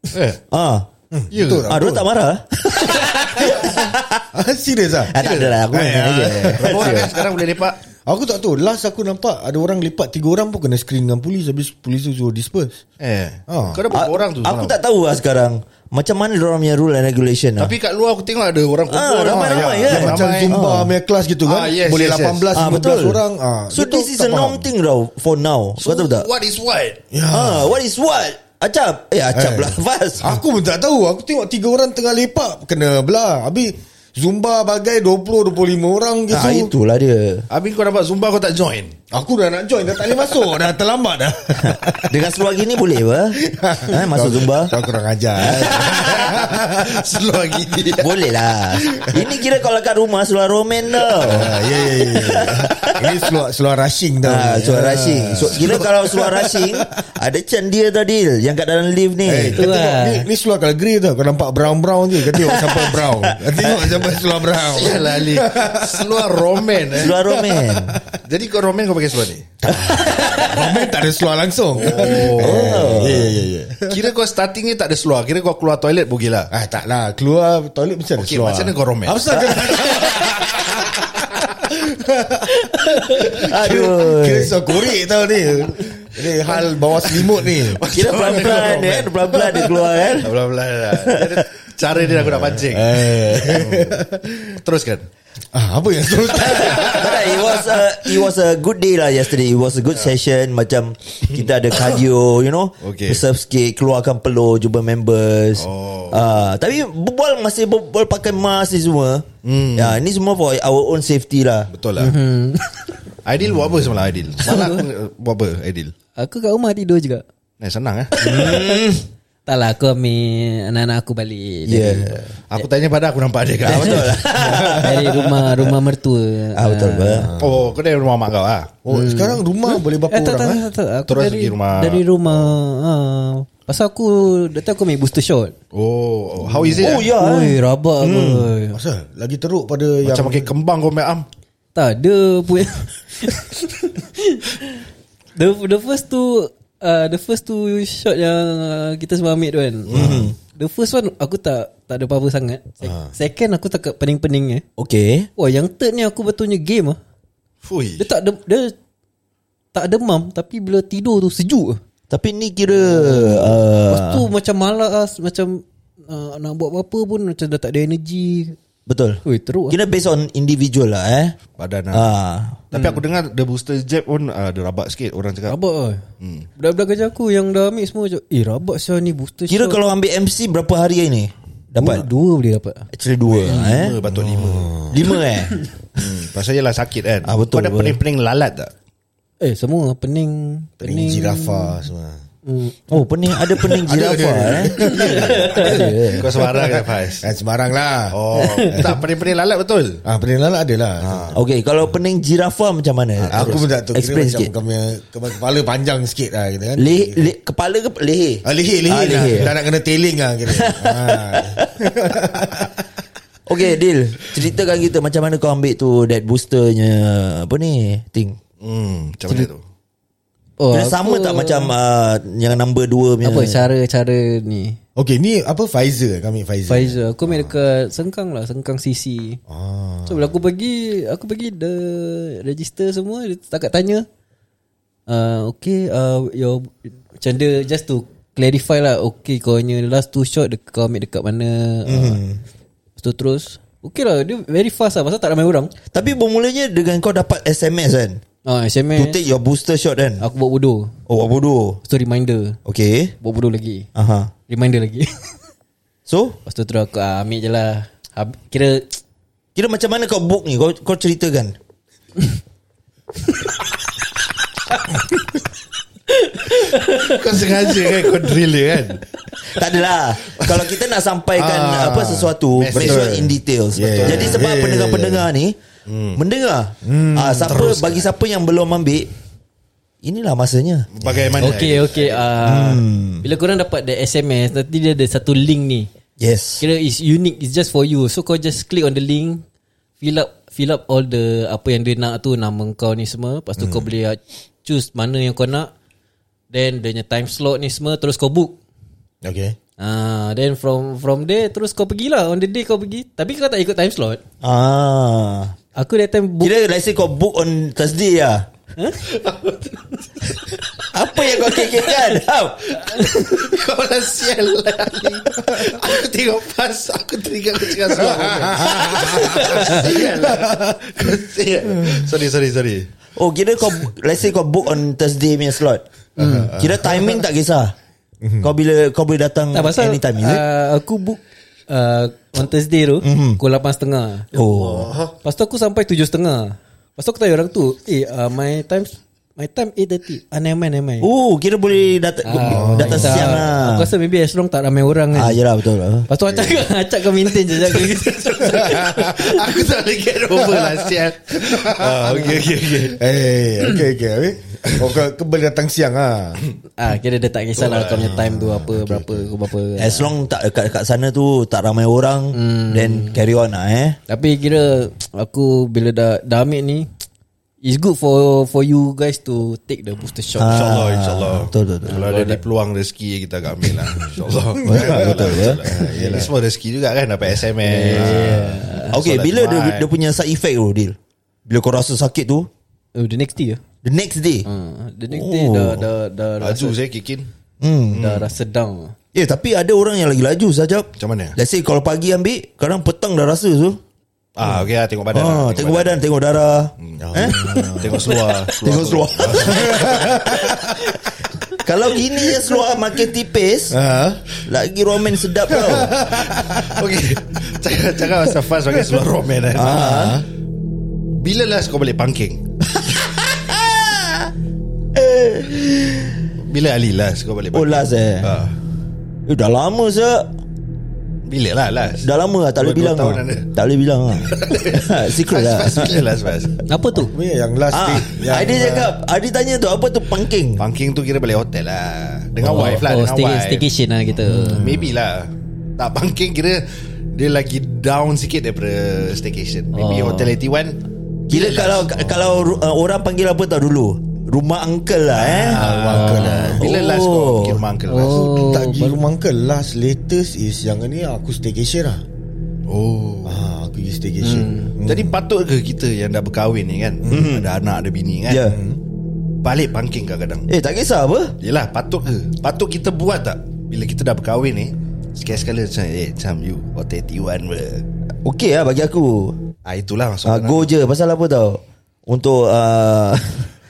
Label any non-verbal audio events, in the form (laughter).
Eh Ah. Ya Betul Ah, dia tak marah. Ah, Serius lah ah, tak adalah aku main aja. ya, Berapa (laughs) orang kan sekarang boleh lepak Aku tak tahu Last aku nampak Ada orang lipat Tiga orang pun kena screen dengan polis Habis polis tu suruh disperse Eh Ah. Kau ada berapa Ah, orang tu Aku semalam? tak tahu lah sekarang. Macam mana orang punya rule and regulation lah Tapi kat luar aku tengok ada orang kumpul Ah, ramai-ramai ya. kan? Yang Macam ramai. Zumba Ah. punya kelas gitu kan Ah, yes, Boleh yes, yes. 18, Ah 15 orang ah, So itu this is tak a norm faham. Ya. thing tau For now Kau tahu tak What is what yeah. ah, What is what Acap Eh acap Eh. lah Fas Aku pun tak tahu Aku tengok tiga orang tengah lepak Kena belah Habis Zumba bagai 20-25 orang gitu ah, Itulah dia Habis kau dapat Zumba kau tak join Aku dah nak join Dah tak boleh masuk Dah terlambat dah Dengan seluar gini boleh apa ha, Masuk Zumba Kau kurang ajar (laughs) eh. Slow gini Boleh lah Ini kira kalau kat rumah Seluar roman tau Ah, Ya ya ya Ini seluar, seluar rushing tau Ha, ni. suara Ah. rushing so, Kira kalau suara rushing Ada chan dia tadi Yang kat dalam lift ni Eh, kau Itulah. tengok ni, ni seluar kalau grey tau Kau nampak brown-brown je Kau tengok sampai brown Kau tengok sampai seluar brown Yalah Ali Seluar roman eh. Seluar roman Jadi kau roman kau pakai seluar ni Roman (laughs) tak ada seluar langsung Oh. Ya ya ya ya Kira kau starting ni tak ada seluar Kira kau keluar toilet pergi lah Ah tak lah Keluar toilet macam mana Okey, seluar macam mana kau roman? Apa pasal kau Aduh Kira seluar korek tau ni Ini hal bawah selimut ni Kira pelan-pelan Macam mana kau kan Pelan-pelan dia keluar (laughs) kan Blah-blah Cara dia aku nak pancing Eh. (laughs) Teruskan Ah, apa yang seluar Tak, tak, it was a it was a good day lah yesterday. It was a good session macam kita ada cardio, you know. Okay. Reserve sikit, keluarkan peluh, jumpa members. Oh. Ah, tapi berbual masih berbual pakai mask ni semua. Hmm. Ya, ni semua for our own safety lah. Betul lah Aidil buat apa semalam Aidil Semalam aku buat apa Aidil Aku kat rumah tidur juga Eh senang eh Tak lah aku ambil Anak-anak aku balik Ya. dari, Yeah. Aku tanya pada aku nampak dia kat Betul lah (laughs) dari rumah Rumah mertua Ah betul Ah. bah. Oh kau dari rumah mak kau ah. Oh sekarang rumah boleh berapa Eh tak tak, orang eh? tak, tak, tak. Aku Terus dari, pergi rumah. Dari rumah ah. Pasal aku Datang aku ambil booster shot Oh how is it Oh ya. eh. Oi rabak boy. Pasal lagi teruk pada yang Macam pakai kembang kau main am Tak dia punya (laughs) the, the first two uh, The first two shot yang uh, Kita semua ambil tu kan mm. The first one Aku tak Tak ada apa-apa sangat Se- Second aku tak pening-pening eh. Okay. Wah yang third ni Aku betulnya game ah. Fui Dia tak de- Dia Tak demam Tapi bila tidur tu sejuk ah. Tapi ni kira uh, Lepas tu macam malas Macam uh, Nak buat apa-apa pun Macam dah tak ada energi betul. Ui teruk lah Kira based on individual lah eh. Badan ah. Ah. Tapi Hmm. aku dengar The booster jab pun ah, Ada rabak sikit Orang cakap Rabak lah hmm. Budak-budak kerja aku Yang dah ambil semua macam, Eh rabak siapa ni booster Kira shot." kalau ambil MC berapa hari ni? Dua, Dapat. dua boleh dapat Actually dua eh. Lima batuk lima Lima (laughs) eh. hmm, Pasal ialah sakit kan Ah, betul, Kau ada betul. pening-pening lalat tak Eh semua pening pening jirafa semua. hmm. Oh pening Ada pening jirafah (laughs) eh Kau sebarang kan Faiz Kan sembarang lah. Oh Tak pening-pening lalat betul Ah. Ah pening lalat ada lah. Okay kalau pening jirafah macam mana Ah, Aku pun tak tahu kira Explain macam sikit kau punya kepala, kepala panjang sikit lah kira kan. le, le, Kepala ke leher Ah, leher, leher, Ah, lah. leher. Dah nak kena teling lah (laughs) kira. ah. Okay Dil Ceritakan kita macam mana kau ambil tu That boosternya Apa ni Thing Hmm Macam mana tu Oh, Kira sama tak macam uh, Yang number 2 punya Apa cara-cara ni Okay ni apa Pfizer kami Pfizer. Pfizer Aku main dekat Sengkang lah Sengkang CC ah. So bila aku pergi Aku pergi the Register semua Dia setakat tanya uh, Okay uh, your, Macam dia Just to clarify lah Okay kau punya last two shot dek- Kau ambil dekat mana Hmm. mm. uh, so, Terus Okay lah Dia very fast lah Pasal tak ramai orang Tapi bermulanya Dengan kau dapat SMS kan uh, To Eh. SMS take your booster shot kan Aku buat bodoh Oh apa bodoh So reminder Okay Buat bodoh lagi Aha. Reminder lagi (laughs) Lepas So tu terus aku ah, ambil je lah Hab- Kira Kira macam mana kau book ni Kau, kau ceritakan Kau sengaja kan Kau drill dia kan Tak (laughs) adalah Kalau kita nak sampaikan Ah, Apa sesuatu message. Based on in details Yeah, Jadi yeah, sebab yeah, Hmm. pendengar-pendengar ni Mendengar ah, Siapa Bagi siapa yang belum ambil Inilah masanya Bagaimana Okay okay uh, hmm. Bila korang dapat the SMS Nanti dia ada satu link ni Yes Kira is unique It's just for you So kau just click on the link Fill up Fill up all the Apa yang dia nak tu Nama kau ni semua Lepas tu kau Hmm. boleh uh, Choose mana yang kau nak Then dia punya time slot ni semua Terus kau book Okay. Ah, Then from from there Terus kau pergilah On the day kau pergi Tapi kau tak ikut time slot ah. Aku that time book Kira let's say kau book on Thursday lah Apa yang kau kan? kekekkan Ham (laughs) Kau dah sial lah Aku tengok pas Aku teringat aku cakap suara Sial lah Kau sial Sorry sorry sorry Oh kira kau Let's say kau book on Thursday punya slot Hmm. Kira timing tak kisah Kau bila Kau boleh datang Tak pasal Anytime is it? uh, Aku book uh, On Thursday tu Mhm. Pukul 8.30 Oh Lepas tu aku sampai 7.30 Lepas tu aku tanya orang tu Eh uh, my time My time 8.30 Ah nevermind nevermind Oh kira boleh datang Ah, tak. Datang siang lah Aku rasa maybe as long tak ramai orang kan Ah yelah betul lah Lepas tu acak (laughs) Acak kau maintain je Acak (laughs) Aku tak boleh get over lah sial ah, Okay okay okay Eh, okay, okay. Habis? (coughs) Oh, kau, kau boleh datang siang ah. ah, Kira dia tak kisah lah Kau punya time tu apa Berapa berapa As long tak kat, kat sana tu Tak ramai orang Hmm. Then carry on lah eh Tapi kira Aku bila dah Dah ambil ni It's good for For you guys to Take the booster shot Ah. InsyaAllah InsyaAllah Betul betul, betul. Kalau ada ni peluang rezeki Kita akan ambil lah InsyaAllah (laughs) Betul, ya. Ini semua rezeki juga kan Dapat SMS Okay Ah, Solat bila dia, Jumaat. dia punya side effect tu Dil Bila kau rasa sakit tu Oh, the next day ya? The next day Uh, the next Oh. day dah, dah, dah, dah, Laju saya Ah, eh, kikin hmm. dah rasa down. Eh tapi ada orang yang lagi laju sajap Macam mana? Let's say kalau pagi ambil Kadang petang dah rasa tu Ah, okay lah, tengok badan lah, Ah, tengok badan, tengok darah. Eh? (laughs) Tengok seluar Tengok seluar. (laughs) Kalau gini je seluar makin tipis, Ha? lagi ramen sedap tau. (laughs) Okay (laughs) Cakap, cakap pasal fast Pakai seluar romen kan Bila last kau balik pangking? Bila Ali last kau balik Oh pangking? last eh. Ah. Eh, dah lama se. Bila lah last? Dah lama lah, tak boleh Dua- dua bilang tahun lah. ada. Tak boleh bilang (laughs) lah. Secret lah. Fast, bila last fast? Apa tu? Ni yang last Ah, day. Yang, Adi ah, cakap, Adi tanya tu apa tu pangking? ya, Pangking tu kira balik hotel lah Dengan oh, wife oh, lah Dengan stay, wife staycation lah kita. Maybe lah Tak pangking kira Dia lagi down sikit daripada staycation Maybe Oh. hotel 81 Kira last? kalau kalau uh, orang panggil apa tau dulu? Rumah uncle lah eh. Rumah uncle lah Bila last kau Oh. pergi rumah uncle last? Oh, Tak pergi baru- rumah uncle Last latest is Yang ni aku staycation lah Oh ah, Aku pergi staycation Hmm. Jadi patut ke kita yang dah berkahwin ni kan hmm. Ada anak, ada bini kan Ya. Balik pangking kadang-kadang Eh, tak kisah apa? Yelah patut ke Patut kita buat tak Bila kita dah berkahwin ni Sekali-sekala macam Eh macam you Hotel T1 pula Okey lah bagi aku. Ah itulah maksud Ah, go je pasal apa tau? Untuk uh,